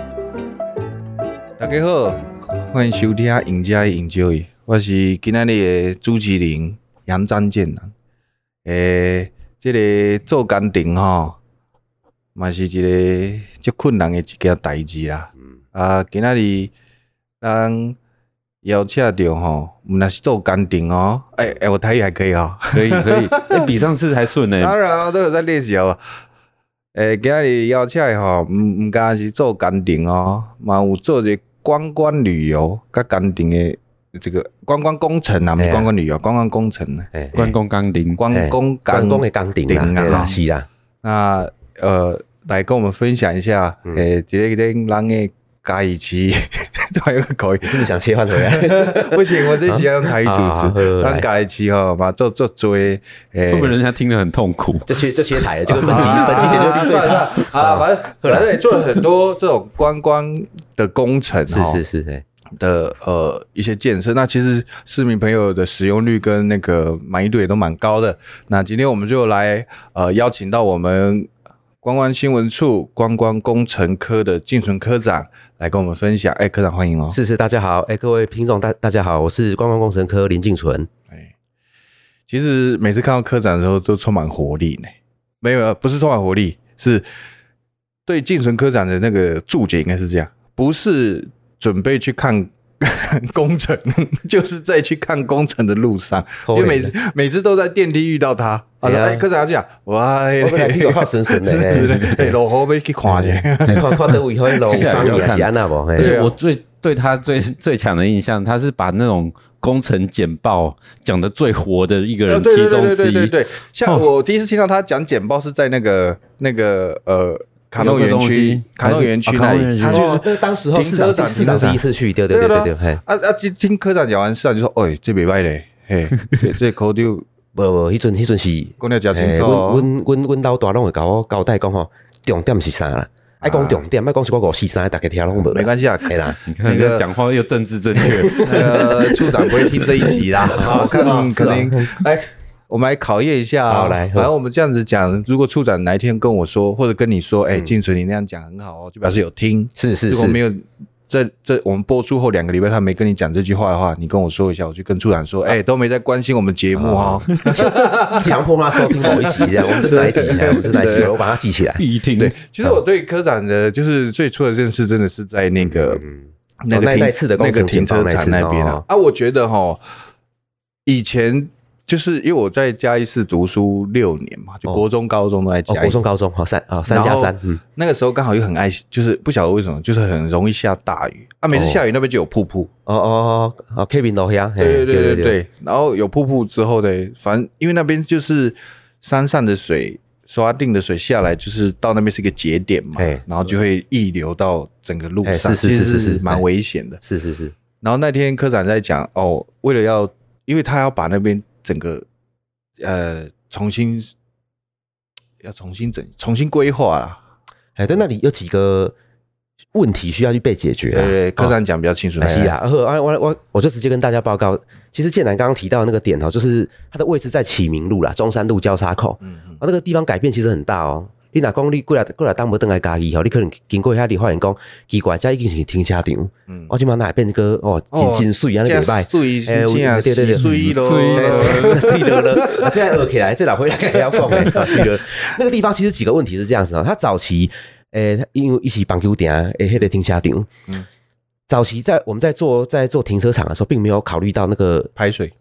大家好，欢迎收听《赢家的赢酒》，我是今仔日的主持人杨占建人。诶、即、个做工程吼，嘛是一个足困难的一件代志啦。啊，今仔日咱邀请到吼，毋若是做工程哦，诶、诶、我台语还可以哦。可以可以，哎、比上次还顺呢、当然啊，都有在练习哦。诶、今日邀请的吼，毋毋敢是做工程哦，嘛有做一个观光旅游甲工程的这个观光工程啊，毋是嘿啊观光旅游，观光工程呢，哎，关公刚顶，观光工关公的程。钢顶啦，顶啊对哦啦，是啦，那呃，来跟我们分享一下，诶、嗯一个一个人的家己 期，还有可以。是不是想切换回来？不行，我这集要用台语主 啊持。好好咱来家己期吼嘛做做做诶，会不会人家听得很痛苦？这切这切台了，这个本本集本集点就就定最差。啊，反正反正也做了很多这种观光的工程、是哦，是是，哎，的呃一些建设。那其实市民朋友的使用率跟那个满意度也都蛮高的。那今天我们就来呃邀请到我们观光新闻处观光工程科的静存科长来跟我们分享。哎，科长欢迎哦。是是，大家好，哎，各位听众大大家好，我是观光工程科林静纯，哎，其实每次看到科长的时候都充满活力呢。没有，呃不是充满活力，是对静存科长的那个注解应该是这样，不是准备去看 工程， 就是在去看工程的路上，因为每每次都在电梯遇到他。啊，哎呀哎，科长要讲，哇，我本来听有靠神神的，哎，哎，老侯要去看一下。哎看看得以后龙吓一帮跳你啊，看是安娜不？哎而，且啊我最对他最最强的印象，他是把那种工程简报讲的最活的一个呃人对其对对中对对之一。哦对，像我第一次听到他讲简报是在那个那个呃卡有诺个园东区西，卡诺还是园区啊卡那诺园里，区他就哦是，那当时候停市车场长停第市车长场第一次去，对对对对对，嘿，啊啊！听听科长讲完事啊，就说：“哎、这袂歹嘞， 嘿，这这口丢不不，迄阵迄阵是讲了真清诶，楚、哎阮哦。阮阮阮老大拢会甲我交代讲吼，重点是啥啦？爱讲重点，爱讲是我五四三，大家听拢无 啦？没关系啊，系啦，你看人那家个讲话又政治正确，那个处长不会听这一集 啦。好我哦是啊看是可啊能哎，我们来考验一下、好来反正我们这样子讲，如果处长哪一天跟我说，或者跟你说，嗯哎，静水你那样讲很好哦，就表示有听。是是如果是没。有这这我们播出后两个礼拜他没跟你讲这句话的话，你跟我说一下，我就跟处长说，啊哎，都没在关心我们节目 哦。强迫他收听某一集，这样我们这是哪一集？哎我们这是哪一集？我把它 记起来。必听。对，其啊实我对科长的，就是最初的认识，真的是在那个、那个哦那停、那一次那的工个程停简报车场那边那一次啊哦。啊，我觉得哈，以前就是因为我在嘉义市读书六年嘛，就哦国中、高中都在哦，嘉国义。中、高中，好三啊，三加三，嗯，那个时候刚好又很爱，就是不晓得为什么，就是很容易下大雨啊。每次哦下雨那边就有瀑布，哦哦哦，Kevin 楼下，嘿对对对对，对。然后有瀑布之后呢，反正因为那边就是山上的水，刷定的水下来，就是到那边是一个节点嘛哎，然后就会溢流到整个路上，哎是是其实是是是蛮危险的。是是是，然后那天科长在讲哦，为了要，因为他要把那边整个呃重新要重新整重新规划啦。哎，在那里有几个问题需要去被解决对啊。对对，科长讲比较清楚。哎是啊，呵，啊我我我就直接跟大家报告，其实建南刚刚提到那个点哦，就是它的位置在启明路啦，中山路交叉口，嗯，嗯啊，那个地方改变其实很大哦。你若讲你过来过来当无登来家己吼，你可能经过遐你发现讲，奇怪，这已经是停车场，嗯我即满哪会变一个哦，真真水啊，那个礼拜。水哎我真对对对哎是水咯，水咯是的了，这样讹起来，这老回来要送哎，是的。那个地方其实几个问题是这样子啊，它早期，诶，因为一起棒球店，诶，啊呃迄个停车场，嗯早期在我们在做在做停车场的时候，并没有考虑到那个，排水。